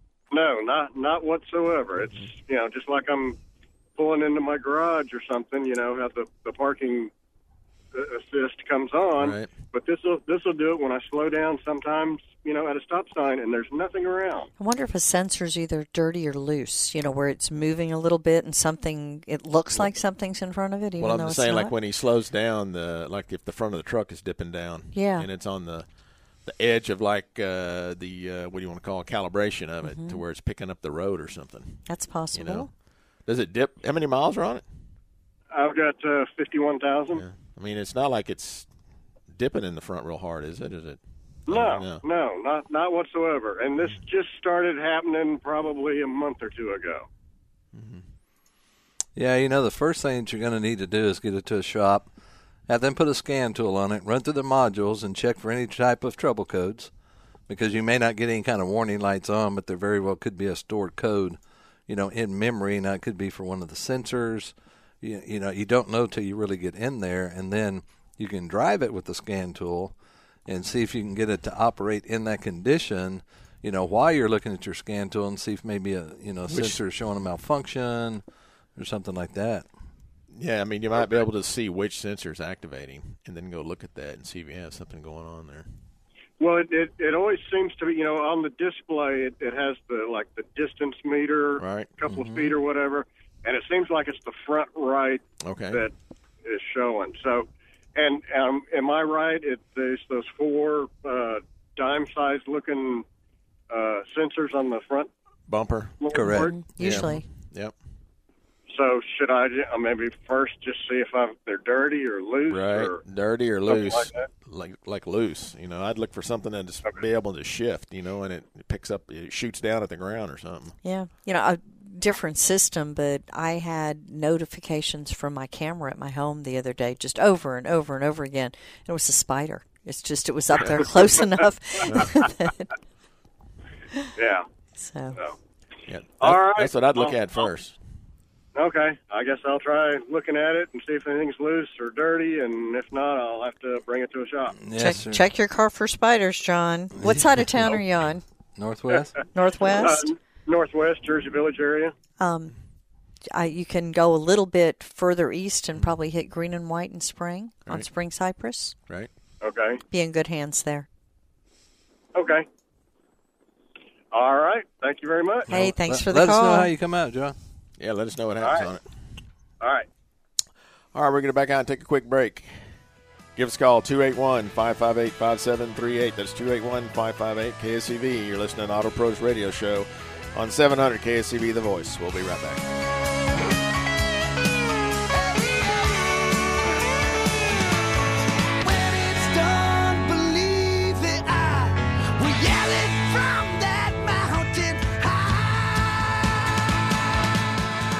no, not not whatsoever. It's Mm-hmm. you know just like I'm pulling into my garage or something. You know how the the parking uh, assist comes on, Right. but this will this will do it when I slow down. Sometimes you know at a stop sign and there's nothing around. I wonder if a sensor's either dirty or loose, you know, where it's moving a little bit and something it looks like something's in front of it even well, I'm though just it's saying, not. like when he slows down, the like if the front of the truck is dipping down, Yeah. and it's on the the edge of like uh, the uh, what do you want to call it, calibration of it Mm-hmm. to where it's picking up the road or something. That's You possible. know, does it dip? How many miles are on it? I've got uh, fifty one thousand. I mean, it's not like it's dipping in the front real hard, is it? Is it? No, No. no, not not whatsoever. And this Mm. just started happening probably a month or two ago. Yeah, you know, the first thing that you're going to need to do is get it to a shop, have them put a scan tool on it, run through the modules, and check for any type of trouble codes because you may not get any kind of warning lights on, but there very well could be a stored code, you know, in memory. Now, it could be for one of the sensors. You, you know, you don't know till you really get in there, and then you can drive it with the scan tool and see if you can get it to operate in that condition. You know, while you're looking at your scan tool and see if maybe a you know sensor is showing a malfunction or something like that. Yeah, I mean, you might be able to see which sensor is activating, and then go look at that and see if you have something going on there. Well, it, it, it always seems to be, you know, on the display, it, it has the like the distance meter, Right. a couple of feet or whatever, and it seems like it's the front right Okay. that is showing. So, and um, am I right? It, there's those four uh, dime-sized looking uh, sensors on the front. Bumper. floorboard. Correct. Usually. Yep. So should I ju- uh, maybe first just see if I'm, they're dirty or loose? Right. Or, Dirty or something loose. like that. Like like loose. You know, I'd look for something that just be able to shift. You know, and it picks up, it shoots down at the ground or something. Yeah. You know, a different system, but I had notifications from my camera at my home the other day, just over and over and over again. It was a spider. It's just, it was up there close enough. yeah. so, Yeah. That- All right. That's what I'd look I'll- at first. Okay. I guess I'll try looking at it and see if anything's loose or dirty, and if not, I'll have to bring it to a shop. Yes, check, sir. check your car for spiders, John. What side of town are you on? Northwest. Northwest. Uh, northwest Jersey Village area. Um, I, you can go a little bit further east and probably hit green and white in spring on Right. Spring Cypress. right? Okay. Be in good hands there. Okay. All right. Thank you very much. Hey, thanks Let- for the Let call. us know how you come out, John. Yeah, let us know what happens right. on it. All right. All right, we're going to back out and take a quick break. Give us a call, 281 558 5738. That's 281 558 KSCV. E You're listening to Auto Pros Radio Show on 700 KSCV E The Voice. We'll be right back. When it's done, believe that I will yell it from that mountain